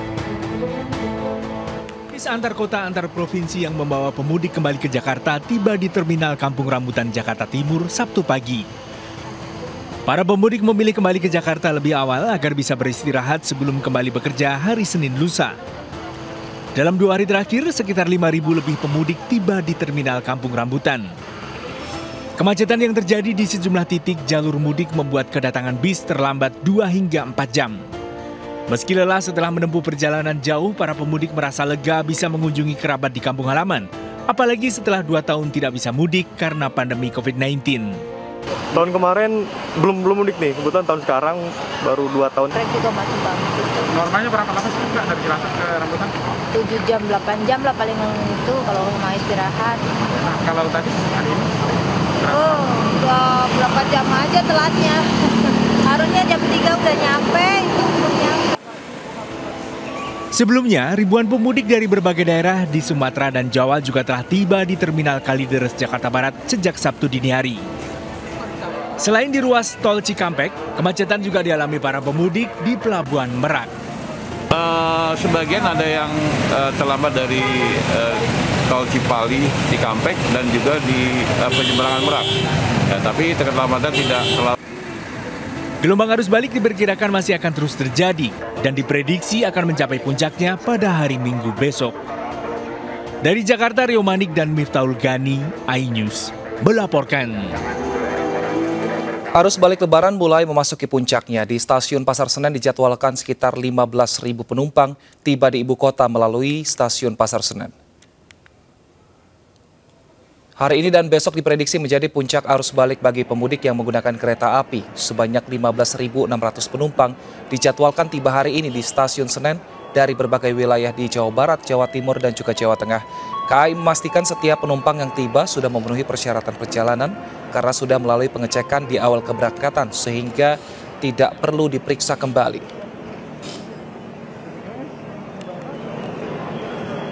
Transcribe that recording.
Bis antar kota antar provinsi yang membawa pemudik kembali ke Jakarta tiba di Terminal Kampung Rambutan, Jakarta Timur, Sabtu pagi. Para pemudik memilih kembali ke Jakarta lebih awal agar bisa beristirahat sebelum kembali bekerja hari Senin lusa. Dalam dua hari terakhir, sekitar 5.000 lebih pemudik tiba di Terminal Kampung Rambutan. Kemacetan yang terjadi di sejumlah titik jalur mudik membuat kedatangan bis terlambat 2 hingga 4 jam. Meski lelah setelah menempuh perjalanan jauh, para pemudik merasa lega bisa mengunjungi kerabat di kampung halaman. Apalagi setelah dua tahun tidak bisa mudik karena pandemi COVID-19. Tahun kemarin belum belum mudik nih, kebetulan tahun sekarang baru dua tahun. Trek juga masih bagus. Normalnya berapa lama sih Mbak dari Cilacap ke Rambutan? 7 jam, 8 jam lah paling itu kalau mau istirahat. Nah, kalau tadi hari ini Oh, udah berapa jam aja telatnya. Harusnya jam 3 udah nyampe, itu belum nyampe. Sebelumnya, ribuan pemudik dari berbagai daerah di Sumatera dan Jawa juga telah tiba di Terminal Kalideres, Jakarta Barat sejak Sabtu dini hari. Selain di ruas tol Cikampek, kemacetan juga dialami para pemudik di Pelabuhan Merak. Uh, sebagian ada yang uh, terlambat dari uh, tol Cipali, Cikampek, dan juga di uh, penyeberangan Merak. Ya, tapi keterlambatan tidak terlalu. Gelombang arus balik diperkirakan masih akan terus terjadi dan diprediksi akan mencapai puncaknya pada hari Minggu besok. Dari Jakarta, Rio Manik dan Miftahul Gani, iNews, melaporkan. Arus balik lebaran mulai memasuki puncaknya. Di stasiun Pasar Senen dijadwalkan sekitar 15.000 penumpang tiba di ibu kota melalui stasiun Pasar Senen. Hari ini dan besok diprediksi menjadi puncak arus balik bagi pemudik yang menggunakan kereta api. Sebanyak 15.600 penumpang dijadwalkan tiba hari ini di stasiun Senen dari berbagai wilayah di Jawa Barat, Jawa Timur, dan juga Jawa Tengah. KAI memastikan setiap penumpang yang tiba sudah memenuhi persyaratan perjalanan karena sudah melalui pengecekan di awal keberangkatan sehingga tidak perlu diperiksa kembali.